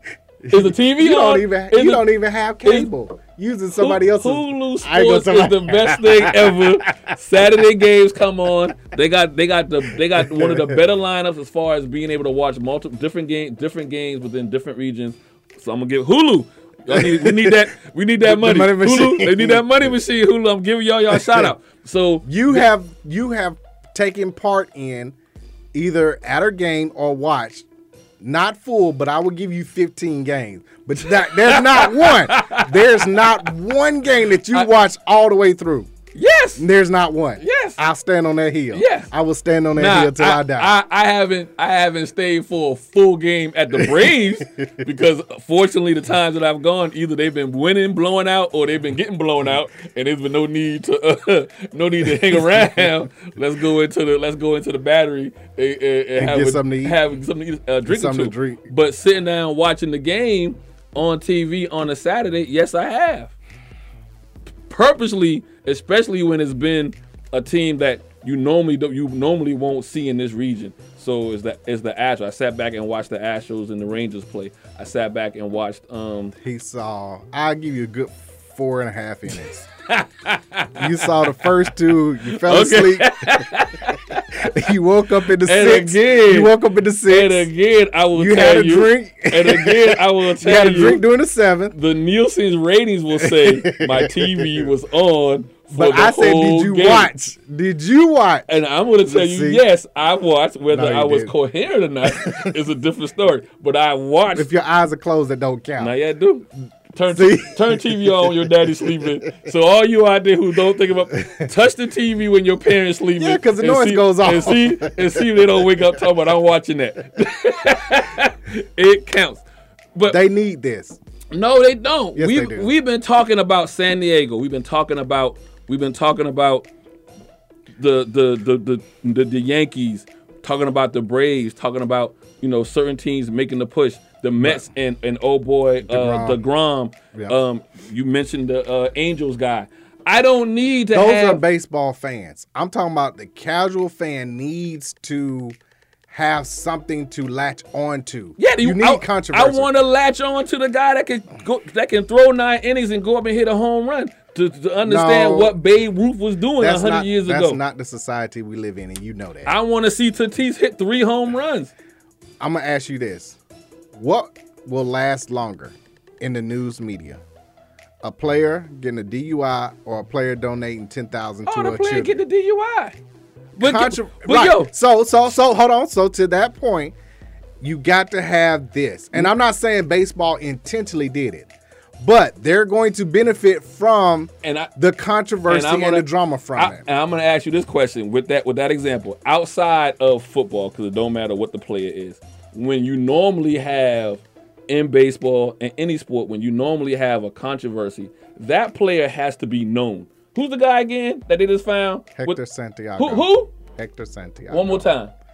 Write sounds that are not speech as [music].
Is the TV You on? don't even is you the- don't even have cable. Using somebody Hulu- else's Hulu I ain't gonna Sports is somebody- the best thing [laughs] ever. Saturday games come on. They got they got the they got one of the better lineups as far as being able to watch multiple different game different games within different regions. So I'm gonna give Hulu. Y'all need, we need that. We need that money. money Hulu. They machine. need that money machine. Hulu. I'm giving y'all y'all a shout out. So You have you have taken part in either at a game or watched. Not full, but I will give you 15 games. But that, there's [laughs] not one. There's not one game that you I- watch all the way through. yes. There's not one. Yes. I'll stand on that hill. Yes. I will stand on that Nah, hill till I, die. I, I haven't I haven't stayed for a full game at [laughs] the Braves because fortunately the times that I've gone either they've been winning, blowing out, or they've been getting blown out, and there's been no need to [laughs] uh, no need to hang [laughs] around. let's go into the let's go into the battery and, and- and have get a- something to eat. have something to eat, uh, drink or something to two. drink. But sitting down watching the game on TV on a Saturday, yes, I have purposely, especially when it's been a team that you normally don't, you normally won't see in this region. So is that is the Astros? I sat back and watched the Astros and the Rangers play. I sat back and watched. Um, He saw. I'll give you a good four and a half innings. [laughs] you saw the first two. You fell Okay. asleep. [laughs] you woke up in the And sixth. again- you woke up in the and sixth. again, I will You tell had a you. drink. And again, I will [laughs] you had tell a you. drink during the seventh. the Nielsen's ratings will say my TV was on. [laughs] For But the I said, whole did you game." watch? Did you watch? And I'm going to tell you, See? yes, I watched. Whether No, you I was didn't. coherent [laughs] or not is a different story. But I watched. If your eyes are closed, that don't count. Now yeah, do. Turn See? turn TV on, your daddy's sleeping. So all you out there who don't think about touch the TV when your parents sleeping. Yeah, 'cause the and noise see- goes And off. see and see if they don't wake up talking about I'm watching that. [laughs] it counts. But They need this. no, they don't. Yes, we've they do. we've been talking about San Diego. We've been talking about we've been talking about the the the the, the, the Yankees, talking about the Braves, talking about you know certain teams making the push. The Mets and and oh boy, uh, Degrom. Yeah. Um, you mentioned the uh, Angels guy. I don't need to Those have are baseball fans. I'm talking about the casual fan needs to have something to latch onto. Yeah, you, you, need I, controversy. I want to latch on to the guy that can go, that can throw nine innings and go up and hit a home run to, to understand No. what Babe Ruth was doing that's hundred not, years that's ago. not the society we live in, and you know that. I want to see Tatis hit three home runs. I'm gonna ask you this: What will last longer in the news media? A player getting a DUI or a player donating ten thousand Oh, to the a player children? get the DUI. But, get- Contro- but right. yo, so so so hold on. So to that point, you got to have this, and I'm not saying baseball intentionally did it, but they're going to benefit from And I- the controversy and, the drama from I- it. And I'm gonna ask you this question with that with that example outside of football because it don't matter what the player is. When you normally have in baseball and any sport, when you normally have a controversy, that player has to be known. Who's the guy again that they just found? Hector With- Santiago. who? Who? Hector Santiago. One more time.